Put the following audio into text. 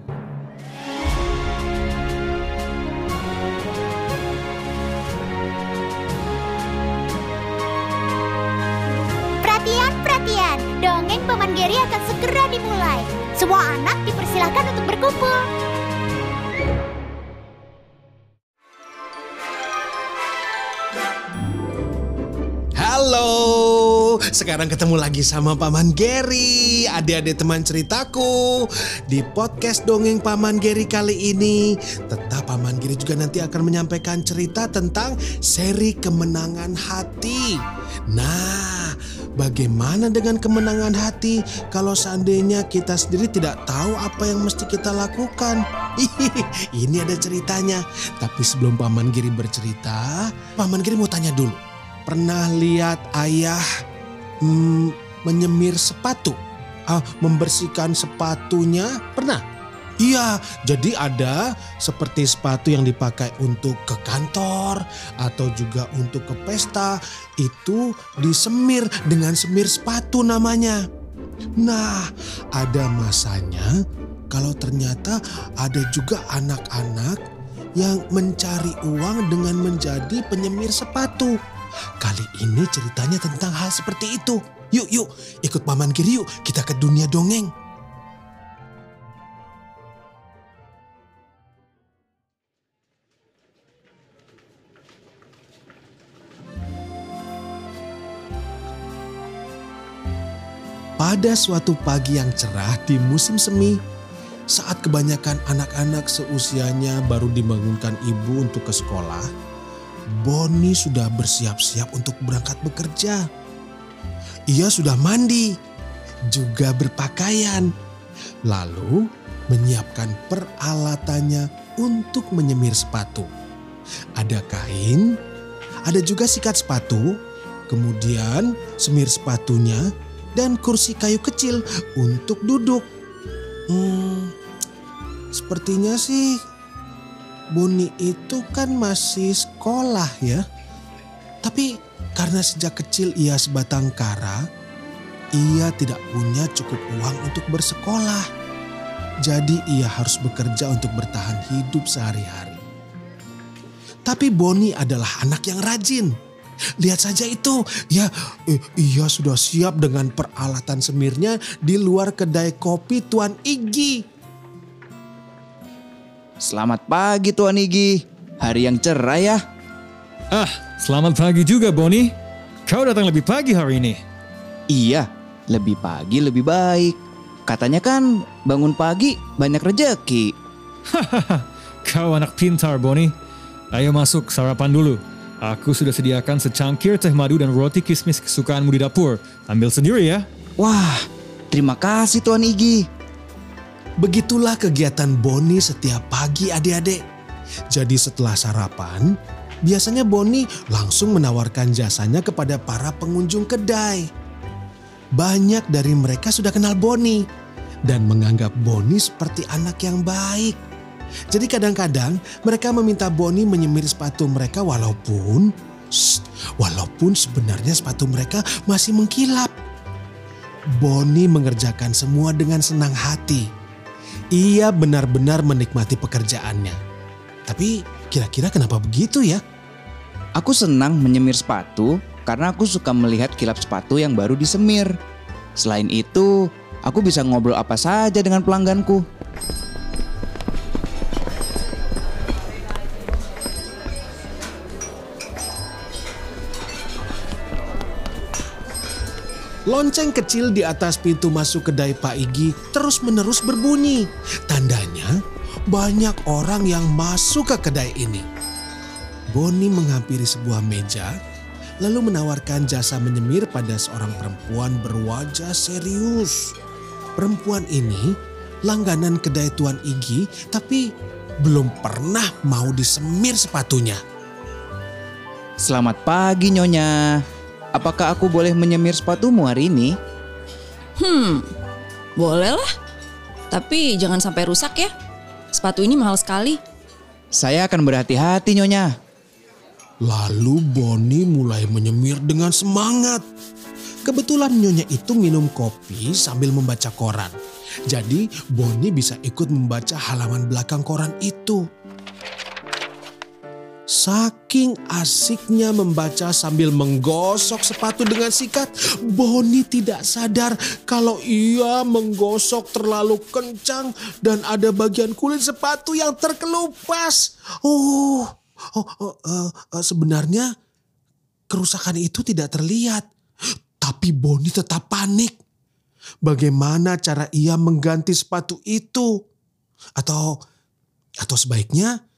Perhatian, perhatian. Dongeng Paman Geri akan segera dimulai. Semua anak dipersilahkan untuk berkumpul. Sekarang ketemu lagi sama Paman Geri, adik-adik teman ceritaku. Di podcast Dongeng Paman Geri kali ini, tetap Paman Geri juga nanti akan menyampaikan cerita tentang seri kemenangan hati. Nah, bagaimana dengan kemenangan hati kalau seandainya kita sendiri tidak tahu apa yang mesti kita lakukan? Ini ada ceritanya. Tapi sebelum Paman Giri bercerita, Paman Giri mau tanya dulu pernah lihat ayah hmm, menyemir sepatu, ah, membersihkan sepatunya? Pernah? Iya, jadi ada seperti sepatu yang dipakai untuk ke kantor atau juga untuk ke pesta, itu disemir dengan semir sepatu namanya. Nah, ada masanya kalau ternyata ada juga anak-anak yang mencari uang dengan menjadi penyemir sepatu. Kali ini ceritanya tentang hal seperti itu. Yuk, yuk, ikut Paman Kiri kita ke dunia dongeng. Pada suatu pagi yang cerah di musim semi, saat kebanyakan anak-anak seusianya baru dibangunkan ibu untuk ke sekolah, Boni sudah bersiap-siap untuk berangkat bekerja. Ia sudah mandi, juga berpakaian, lalu menyiapkan peralatannya untuk menyemir sepatu. Ada kain, ada juga sikat sepatu, kemudian semir sepatunya, dan kursi kayu kecil untuk duduk. Hmm, sepertinya sih Boni itu kan masih sekolah ya. Tapi karena sejak kecil ia sebatang kara, ia tidak punya cukup uang untuk bersekolah. Jadi ia harus bekerja untuk bertahan hidup sehari-hari. Tapi Boni adalah anak yang rajin. Lihat saja itu, ya eh, ia sudah siap dengan peralatan semirnya di luar kedai kopi Tuan Igi. Selamat pagi Tuan Igi. Hari yang cerah ya. Ah, selamat pagi juga Boni. Kau datang lebih pagi hari ini. Iya, lebih pagi lebih baik. Katanya kan bangun pagi banyak rejeki. Hahaha, kau anak pintar Boni. Ayo masuk sarapan dulu. Aku sudah sediakan secangkir teh madu dan roti kismis kesukaanmu di dapur. Ambil sendiri ya. Wah, terima kasih Tuan Igi. Begitulah kegiatan Boni setiap pagi adik-adik. Jadi setelah sarapan, biasanya Boni langsung menawarkan jasanya kepada para pengunjung kedai. Banyak dari mereka sudah kenal Boni dan menganggap Boni seperti anak yang baik. Jadi kadang-kadang mereka meminta Boni menyemir sepatu mereka walaupun shh, walaupun sebenarnya sepatu mereka masih mengkilap. Boni mengerjakan semua dengan senang hati ia benar-benar menikmati pekerjaannya. Tapi kira-kira kenapa begitu ya? Aku senang menyemir sepatu karena aku suka melihat kilap sepatu yang baru disemir. Selain itu, aku bisa ngobrol apa saja dengan pelangganku. Lonceng kecil di atas pintu masuk kedai Pak Igi terus-menerus berbunyi. Tandanya banyak orang yang masuk ke kedai ini. Boni menghampiri sebuah meja lalu menawarkan jasa menyemir pada seorang perempuan berwajah serius. Perempuan ini langganan kedai Tuan Igi tapi belum pernah mau disemir sepatunya. Selamat pagi Nyonya. Apakah aku boleh menyemir sepatumu hari ini? Hmm, boleh lah. Tapi jangan sampai rusak ya. Sepatu ini mahal sekali. Saya akan berhati-hati Nyonya. Lalu Boni mulai menyemir dengan semangat. Kebetulan nyonya itu minum kopi sambil membaca koran. Jadi Boni bisa ikut membaca halaman belakang koran itu. Saking asiknya membaca sambil menggosok sepatu dengan sikat, Boni tidak sadar kalau ia menggosok terlalu kencang dan ada bagian kulit sepatu yang terkelupas. Oh, oh, oh uh, uh, sebenarnya kerusakan itu tidak terlihat, tapi Boni tetap panik. Bagaimana cara ia mengganti sepatu itu? Atau atau sebaiknya